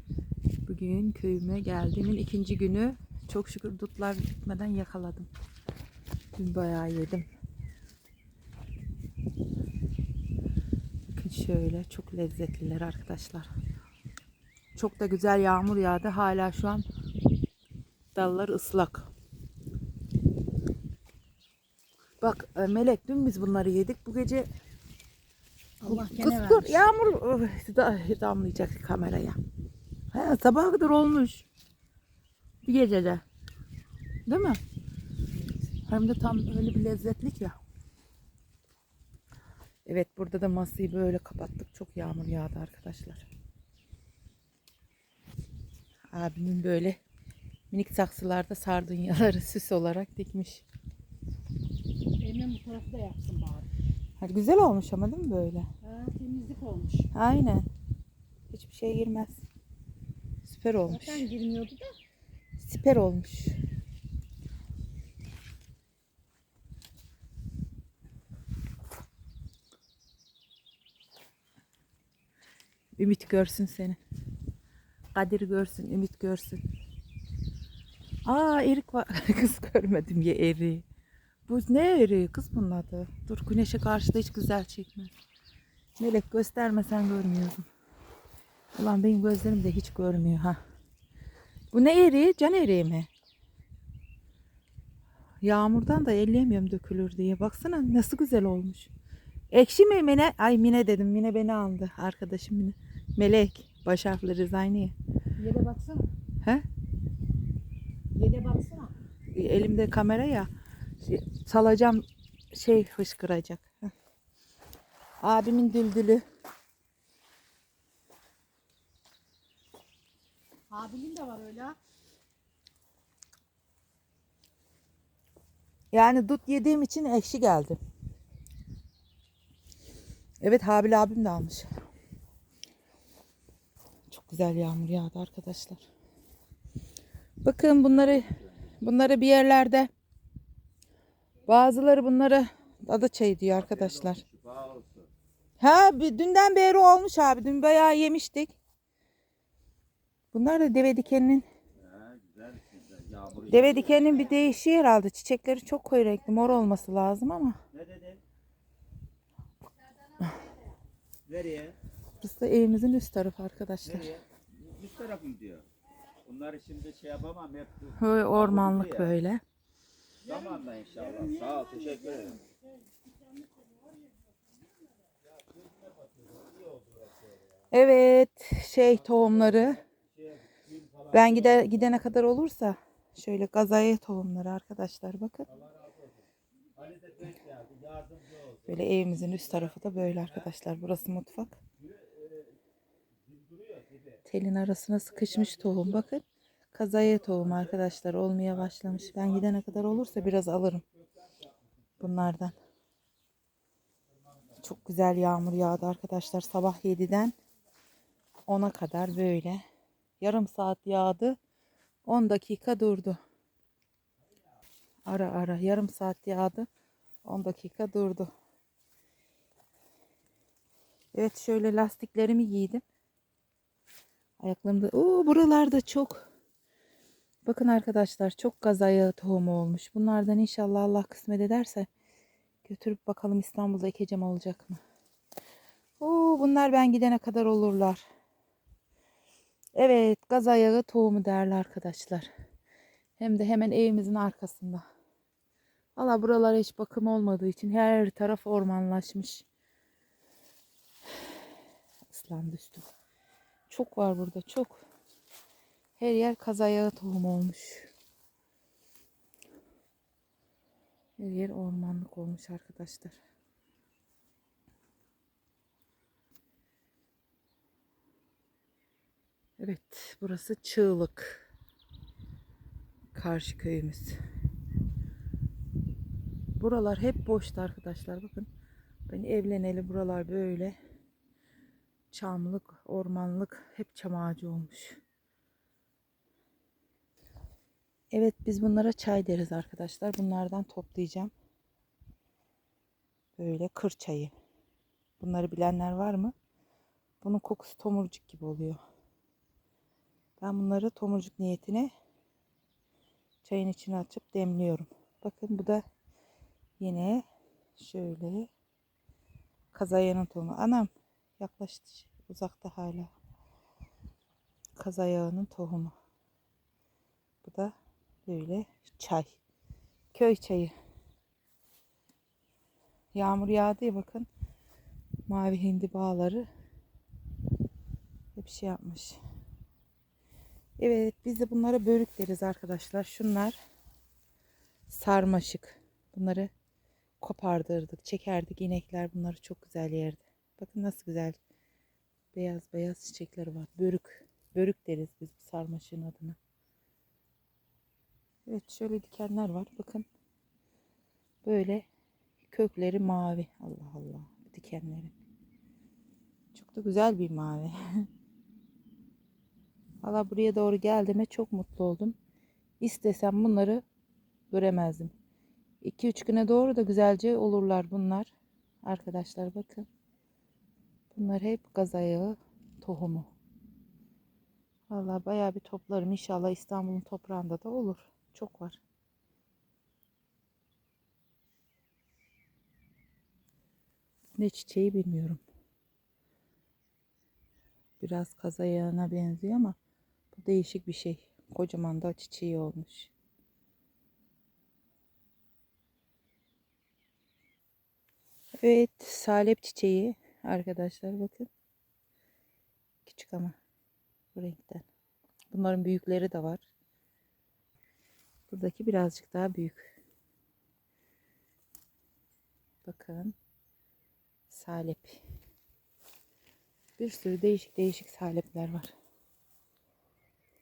Bugün köyüme geldiğimin ikinci günü çok şükür dutlar bitmeden yakaladım. Dün bayağı yedim. Bakın şöyle çok lezzetliler arkadaşlar. Çok da güzel yağmur yağdı. Hala şu an dallar ıslak. Bak e, Melek dün biz bunları yedik. Bu gece Allah gene vermiş. yağmur oh, da- damlayacak kameraya. He, sabaha kadar olmuş. Bir gecede. Değil mi? Hem de tam öyle bir lezzetlik ya. Evet burada da masayı böyle kapattık. Çok yağmur yağdı arkadaşlar. Abimin böyle minik saksılarda sardunyaları süs olarak dikmiş. Emre bu tarafı da yapsın bari. Hadi güzel olmuş ama değil mi böyle? Ha, temizlik olmuş. Aynen. Hiçbir şey girmez. Süper olmuş. Zaten girmiyordu da. Süper olmuş. Ümit görsün seni. Kadir görsün, Ümit görsün. Aa erik var. Kız görmedim ya eriği. Bu ne eriği kız bunun adı? Dur güneşe karşı da hiç güzel çekmez. Melek göstermesen görmüyordum. Ulan benim gözlerim de hiç görmüyor ha. Bu ne eriği? Can eriği mi? Yağmurdan da elleyemiyorum dökülür diye. Baksana nasıl güzel olmuş. Ekşi mi Mine? Ay Mine dedim. Mine beni aldı. Arkadaşım Mine. Melek. Baş harfleri aynı ya. Baksana. He? Yere baksana. Elimde kamera ya. Salacağım şey fışkıracak. Abimin düldülü. Habilin de var öyle. Yani dut yediğim için ekşi geldi. Evet Habil abim de almış. Çok güzel yağmur yağdı arkadaşlar. Bakın bunları bunları bir yerlerde bazıları bunları ada çayı diyor arkadaşlar. Ha bir- dünden beri olmuş abi. Dün bayağı yemiştik. Bunlar da deve dikeninin Deve dikeninin bir değişiği herhalde. Çiçekleri çok koyu renkli. Mor olması lazım ama. Ne dedin? Nereye? Burası da evimizin üst tarafı arkadaşlar. Nereye? Üst taraf mı diyor? Bunları şimdi şey yapamam hep. Ormanlık böyle. Zamanla inşallah. Sağ ol, teşekkür ederim. Evet şey tohumları. Ben gider, gidene kadar olursa şöyle gazaya tohumları arkadaşlar bakın. Böyle evimizin üst tarafı da böyle arkadaşlar. Burası mutfak. Telin arasına sıkışmış tohum bakın. Kazaya tohum arkadaşlar olmaya başlamış. Ben gidene kadar olursa biraz alırım. Bunlardan. Çok güzel yağmur yağdı arkadaşlar. Sabah 7'den 10'a kadar böyle. Yarım saat yağdı. 10 dakika durdu. Ara ara yarım saat yağdı. 10 dakika durdu. Evet şöyle lastiklerimi giydim. Ayaklarımda Oo buralarda çok Bakın arkadaşlar çok gaz ayağı tohumu olmuş. Bunlardan inşallah Allah kısmet ederse götürüp bakalım İstanbul'da ekeceğim olacak mı? Oo bunlar ben gidene kadar olurlar. Evet gaz ayağı tohumu değerli arkadaşlar. Hem de hemen evimizin arkasında. Valla buralara hiç bakım olmadığı için her taraf ormanlaşmış. Islandı üstüm. Çok var burada çok. Her yer kaz ayağı tohumu olmuş. Her yer ormanlık olmuş arkadaşlar. Evet, burası Çığlık. Karşı köyümüz. Buralar hep boştu arkadaşlar. Bakın. Ben evleneli buralar böyle. Çamlık, ormanlık, hep çam ağacı olmuş. Evet biz bunlara çay deriz arkadaşlar. Bunlardan toplayacağım. Böyle kır çayı. Bunları bilenler var mı? Bunun kokusu tomurcuk gibi oluyor. Ben bunları tomurcuk niyetine çayın içine açıp demliyorum. Bakın bu da yine şöyle kazayanın tohumu. Anam yaklaştı uzakta hala. Kazayağının tohumu. Bu da böyle çay. Köy çayı. Yağmur yağdı ya bakın. Mavi hindi bağları hep şey yapmış. Evet biz de bunlara börük deriz arkadaşlar. Şunlar sarmaşık. Bunları kopardırdık, çekerdik. İnekler bunları çok güzel yerdi. Bakın nasıl güzel beyaz beyaz çiçekleri var. Börük. Börük deriz biz sarmaşığın adına. Evet şöyle dikenler var. Bakın. Böyle kökleri mavi. Allah Allah. bu Dikenlerin. Çok da güzel bir mavi. Valla buraya doğru geldiğime çok mutlu oldum. İstesem bunları göremezdim. 2-3 güne doğru da güzelce olurlar bunlar. Arkadaşlar bakın. Bunlar hep gaz ayağı tohumu. Valla bayağı bir toplarım. İnşallah İstanbul'un toprağında da olur. Çok var. Ne çiçeği bilmiyorum. Biraz kaz ayağına benziyor ama bu değişik bir şey. Kocaman da çiçeği olmuş. Evet, salep çiçeği arkadaşlar bakın. Küçük ama bu renkten. Bunların büyükleri de var. Buradaki birazcık daha büyük. Bakın. Salep. Bir sürü değişik değişik salepler var.